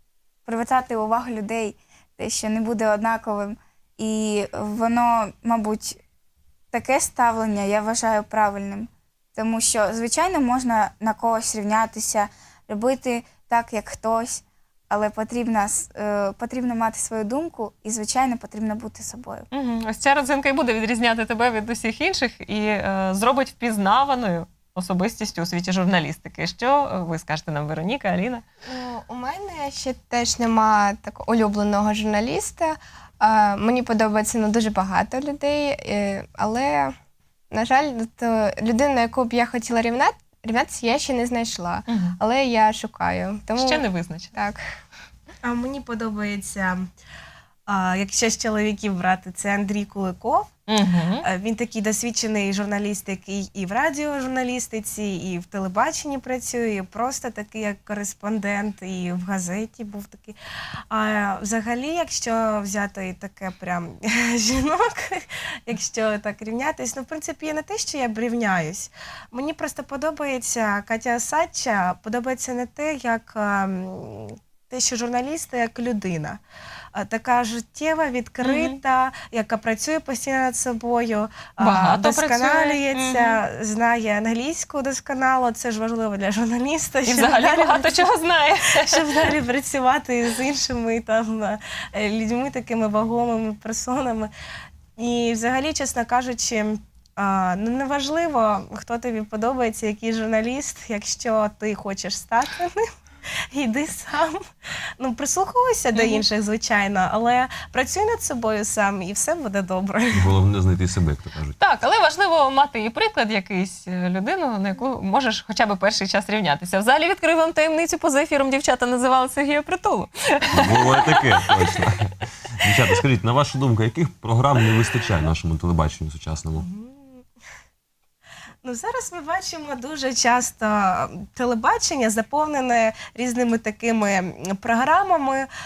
привертати увагу людей, те, що не буде однаковим. І воно, мабуть, таке ставлення я вважаю правильним. Тому що, звичайно, можна на когось рівнятися, робити так, як хтось, але потрібно, е, потрібно мати свою думку і, звичайно, потрібно бути собою. Мгм. Ось ця родзинка і буде відрізняти тебе від усіх інших і е, зробить впізнаваною особистістю у світі журналістики. Що е, ви скажете нам, Вероніка, Аліна? Ну, у мене ще теж нема такого улюбленого журналіста. А, мені подобається ну, дуже багато людей, е, але, на жаль, то людину, яку б я хотіла рівнати, рівнятися, я ще не знайшла. Але я шукаю. Тому Ще не визначено. так. А мені подобається А якщо з чоловіків брати, це Андрій Куликов. Угу. Він такий досвідчений журналіст, який і в радіожурналістиці, і в телебаченні працює, просто такий як кореспондент, і в газеті був такий. А взагалі, якщо взяти таке прям жінок, якщо так рівнятись, ну в принципі є не те, що я рівняюсь. Мені просто подобається Катя Осадча, подобається не те, як. ем, Те, що журналіст як людина, така життєва, відкрита, яка працює постійно над собою, Багато досконалюється, знає англійську досконало. Це ж важливо для журналіста. І щоб взагалі далі багато чого знає. щоб далі працювати з іншими там е, людьми, такими вагомими персонами. І взагалі, чесно кажучи, а, ну неважливо, хто тобі подобається, який журналіст, якщо ти хочеш стати ним. Йди сам. Ну, прислуховуйся до інших, звичайно, але працюй над собою сам, і все буде добре. Головне знайти себе, як то кажуть. Так, але важливо мати і приклад якийсь е, людину, на яку можеш хоча б перший час рівнятися. Взагалі відкрив вам таємницю поза ефіром. Дівчата називали Сергія Притулу. Буває таке, точно. Дівчата, скажіть, на вашу думку, яких програм не вистачає нашому телебаченню сучасному? Ну, зараз ми бачимо дуже часто телебачення заповнене різними такими програмами,